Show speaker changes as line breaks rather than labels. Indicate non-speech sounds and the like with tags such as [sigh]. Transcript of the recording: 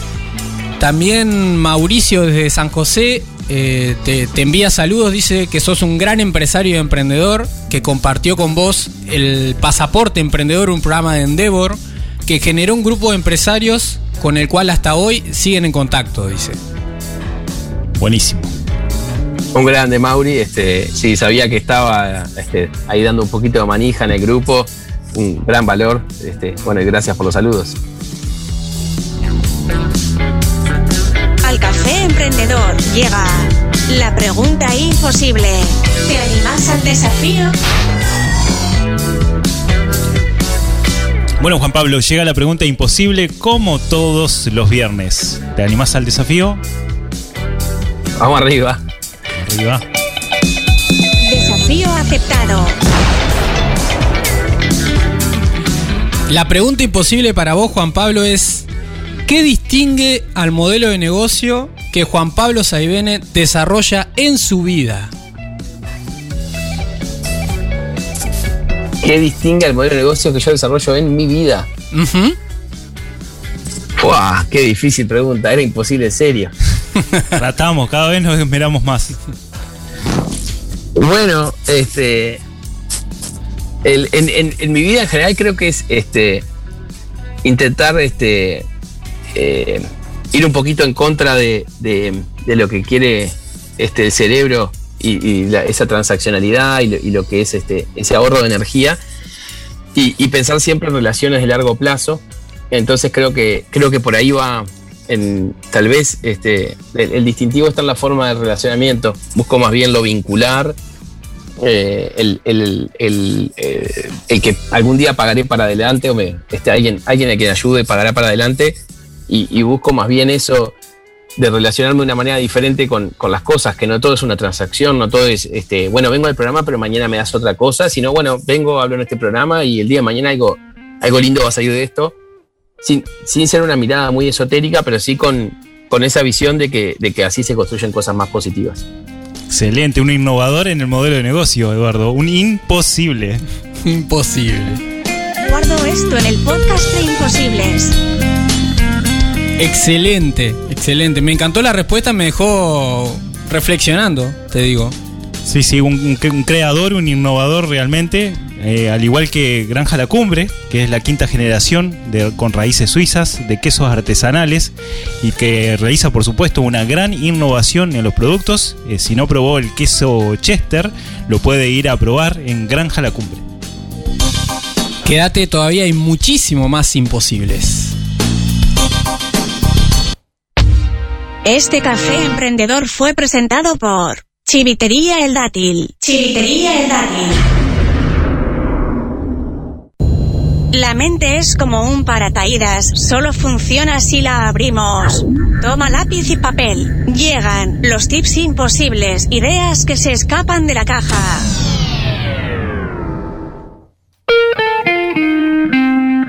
También Mauricio desde San José eh, te, envía saludos, dice que sos un gran empresario y emprendedor, que compartió con vos el Pasaporte Emprendedor, un programa de Endeavor, que generó un grupo de empresarios con el cual hasta hoy siguen en contacto, dice.
Buenísimo.
Un grande, Mauri. Este, sí, sabía que estaba este, ahí dando un poquito de manija en el grupo. Un gran valor. Este, bueno, y gracias por los saludos.
Llega la pregunta imposible. ¿Te animas al desafío?
Bueno, Juan Pablo, llega la pregunta imposible como todos los viernes. ¿Te animás al desafío?
Vamos arriba.
Arriba.
Desafío aceptado.
La pregunta imposible para vos, Juan Pablo, es ¿Qué distingue al modelo de negocio que Juan Pablo Saibene desarrolla en su vida?
¿Qué distingue al modelo de negocio que yo desarrollo en mi vida? ¡Qué difícil pregunta! Era imposible, en serio. [laughs]
Tratamos, cada vez nos esperamos más.
Bueno, este. en, mi vida en general creo que es este. Intentar este eh, ir un poquito en contra de, lo que quiere este, el cerebro y, esa transaccionalidad y lo, que es este, ese ahorro de energía y, pensar siempre en relaciones de largo plazo. Entonces creo que, creo que por ahí va, tal vez este, el, distintivo está en la forma de relacionamiento. Busco más bien lo vincular, eh, el, eh, el, que algún día pagaré para adelante o me, este, alguien, alguien a quien ayude pagará para adelante y, busco más bien eso de relacionarme de una manera diferente con, las cosas, que no todo es una transacción, no todo es, este, bueno, vengo al programa, pero mañana me das otra cosa, sino, bueno, vengo, hablo en este programa y el día de mañana algo, algo lindo va a salir de esto. sin, sin ser una mirada muy esotérica, pero sí con, con esa visión de que, de que así se construyen cosas más positivas.
Excelente, un innovador en el modelo de negocio, Eduardo. Un imposible.
Imposible.
Guardo esto en el podcast de Imposibles.
Excelente, excelente. Me encantó la respuesta, me dejó reflexionando, te digo.
Sí, sí, un, creador, un innovador realmente, eh, al igual que Granja La Cumbre, que es la quinta generación de, con raíces suizas de quesos artesanales y que realiza, por supuesto, una gran innovación en los productos. Eh, si no probó el queso Chester, lo puede ir a probar en Granja La Cumbre.
Quédate, todavía hay muchísimo más imposibles.
Este café emprendedor fue presentado por Chivitería El Dátil. Chivitería El Dátil. La mente es como un paracaídas, solo funciona si la abrimos. Toma lápiz y papel. Llegan los tips imposibles, ideas que se escapan de la caja.